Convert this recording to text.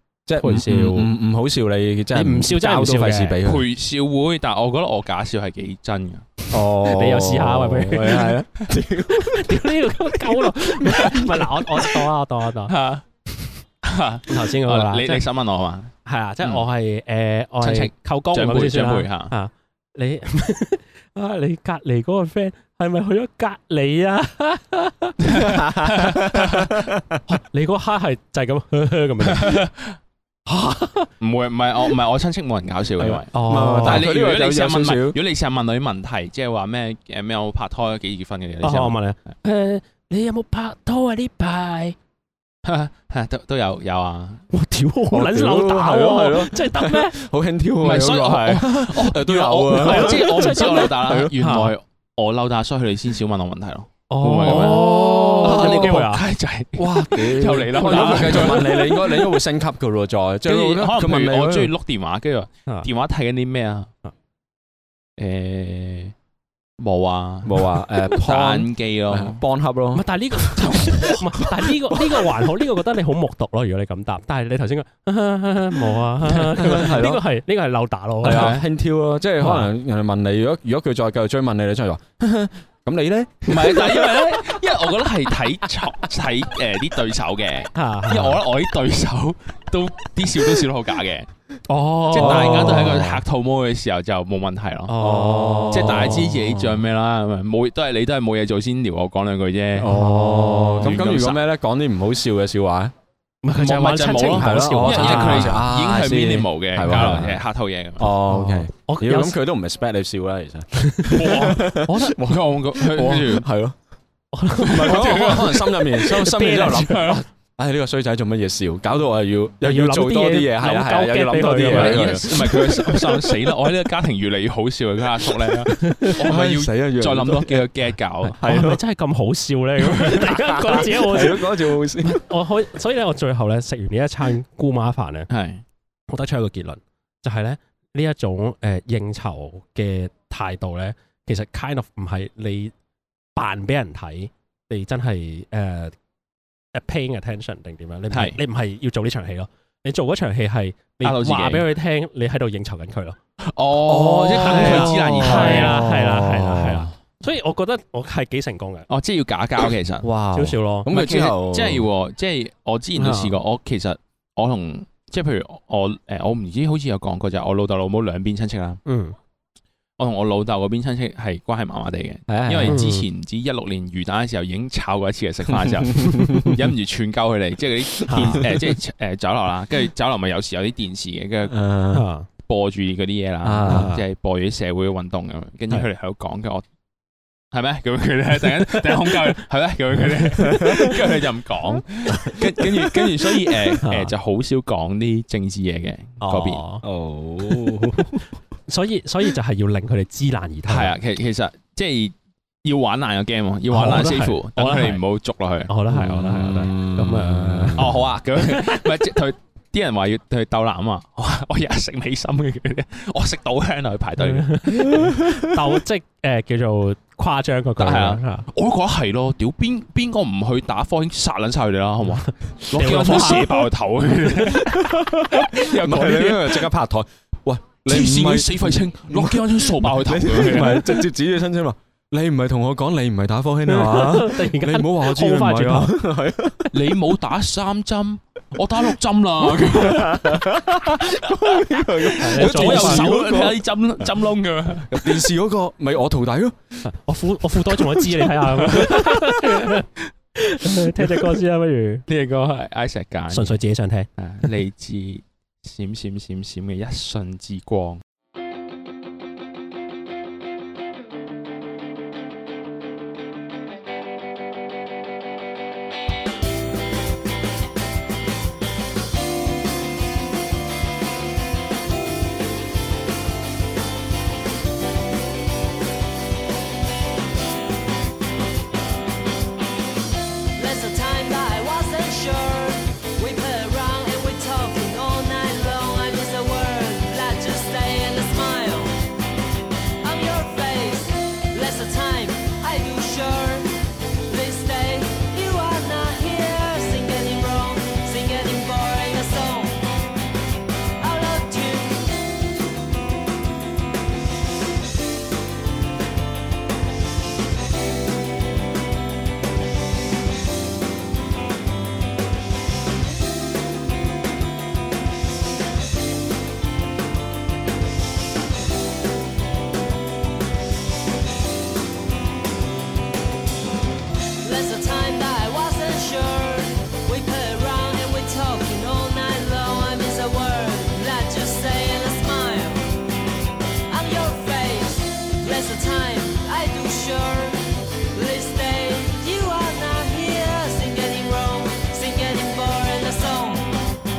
即係陪唔笑唔唔唔好笑你，真係你唔笑真係唔笑交都費事嘅 俾佢。陪笑會，但我覺得我假笑係幾真嘅。哦你又試下喂不如係啊係啊屌呢個鳩咯。唔係嗱，我我當啊，我當我當嚇頭先嗰個啦，你哦即係你想問我係嘛？係啊，即嗯係我係誒我親戚係舅公長咁先輩長算輩啦。嚇，你 啊，你隔離嗰個 friend 係咪去咗隔離啊？你嗰刻係就係咁咁 樣。 唔會唔係我唔係我親戚冇人搞笑嘅，因為。哦唔係唔係但但係係佢你如呢個果有你成日問有少問少如果你成日問女問題，即係話咩誒咩我拍拖幾結婚嘅，你啊成日我問問你，誒，你有冇拍拖啊？呢排？ 都都有有啊，我屌，好撚屌扭打係咯係喎咯，真係得咩？好輕佻唔啊，係所以我係哦都有啊原來我即係我唔知我嬲打係啦咯，原來我嬲打，所以佢哋先少問我問題咯。會唔會咁樣哦，啊有你呢機會啊！個仆街仔。哇， 又又嚟啦如果佢繼續問你，你應該你應該會升級嘅咯，再即跟住係可能佢問譬你，如我中 意碌電話，跟住話啊電話睇緊啲咩啊啊？誒冇啊，冇話誒打幫眼機咯。幫恰唔咯係，，但係呢個，唔係，但係呢個呢個還好，呢個覺得你好木獨咯。如果你咁答，但係你頭先講冇啊，係呢個咯，係呢個係漏打咯。係啊，輕佻咯，即係可能人哋問你，如果如果佢再繼續追問你，你真係話 咁你咧？唔係，但係因為咧， 因為我覺得係睇錯睇誒啲對手嘅，啊，因為我覺得我啲對手都啲笑都笑得好假嘅，哦，即係大家都喺個客套毛嘅時候就冇問題咯。哦，即係大家知自己做咩啦，咁啊冇都係你都係冇嘢做先撩我講兩句啫。哦，咁咁咁如果咩咧？講啲唔好笑嘅笑話，唔係佢就係玩親戚唔講笑因哦為因為佢哋啊已經係先 minimal 嘅係喎交流係嘅喎客套嘢咁。哦，OK，我屌有咁佢都唔 expect à, 你笑啦，其我覺得冇講冇實。講佢跟住係咯，唔係可可能心入面心心入面都有啊諗，唉呢個衰仔做乜嘢笑，搞到我又又要要要諗做啲多啲嘢嘢，係諗啦係啦，夠又要諗多啲嘅唔俾嘢佢係啦。係佢心心死啦！我喺呢個家庭越嚟越好笑嘅阿叔 咧，我咪要死啊！要再諗多幾個 get 搞。我係咪真係咁好笑咧？咁 大家覺得自己好啊笑，係咯，嗰條好笑。我可以所以咧，我最後咧食完呢一餐姑媽飯咧，係我得出一個結論，就係咧呢一種誒應酬嘅態度咧，其實 kind of 唔係你扮俾人睇，你真係誒 paying attention 定點樣？你唔係係你唔係要做呢場戲咯，你做嗰場戲係你呃到自己話俾佢聽，你喺度應酬緊佢咯。哦，即係等佢知難而退。係啦啊係啦係啦係啦，所以我覺得我係幾成功嘅，哦，即係要假交其實。哇少少咯。咁佢之後啊即係喎即係我之前都試過，我其實我同即係譬如我誒，我唔知好似有講過就係我老豆老母兩邊親戚啦。嗯，我哦同我老豆嗰邊親戚係關係麻麻地嘅，係啊因為嗯之前唔知一六年魚蛋嘅時候已經炒過一次嘅食飯嘅時候， 忍唔住串鳩佢哋，即係啊嗰啲電誒，即係誒酒樓啦，跟住酒樓咪有時有啲電視嘅，跟住誒啊播住嗰啲嘢啦啊，即係播住啲社會運動咁樣，跟住佢哋喺度講，跟住我係咩？咁樣佢 哋突然間突然間空鳩，係咩？咁樣佢哋，跟住佢就唔講，跟跟住跟住，所以誒啊誒就好少講啲政治嘢嘅嗰邊。哦哦，所以所以就係要令佢哋知難而退。係啊，，其其實即係要玩爛個 game 喎，要玩爛師傅，等我覺得係佢哋唔好捉落去。我覺得係，我覺得係，我覺得係。咁啊哦，好啊，咁唔係即係佢啲人話要去鬥腩啊嘛， 我我日日食美心嘅， 佢哋我食到香啊去排隊，鬥即誒叫做誇張嗰個係啊，我都覺得係咯，屌邊邊個唔去打科已經殺撚晒佢哋啦，好唔 好？攞幾個火射爆佢頭，又講唔係你啲呢個即刻拍台，喂，你黐唔線嘅係死廢青，攞幾個槍掃爆佢頭，唔係直接指住親戚話，你唔係同我講你唔係打科興啊嘛？突然你間唔好話我知你唔好快轉係啊！頭，你冇打三針，我打六針啦，我左右手睇下啲針針窿咁樣。電視嗰個咪我徒弟咯，我褲我褲袋仲有支，你睇下。 聽只歌先啦，不如呢個係 Isaac 揀嘅純粹自己想聽。啊嚟自閃閃閃閃嘅一瞬之光。 Hãy subscribe cho kênh Ghiền Mì Gõ Để không bỏ lỡ sure. We play around and we're talking all night long. I miss a word that just stay and a smile on your face. Less of time, I do sure. This day you are not here. Sing getting wrong, sing getting boring a song. I loved you. There's a time that I wasn't sure. We play around and we're talking all night long. I miss a word that just say and a smile. I'm your face. There's a time I do sure. This day you are not here. Sing getting wrong, sing getting boring a song.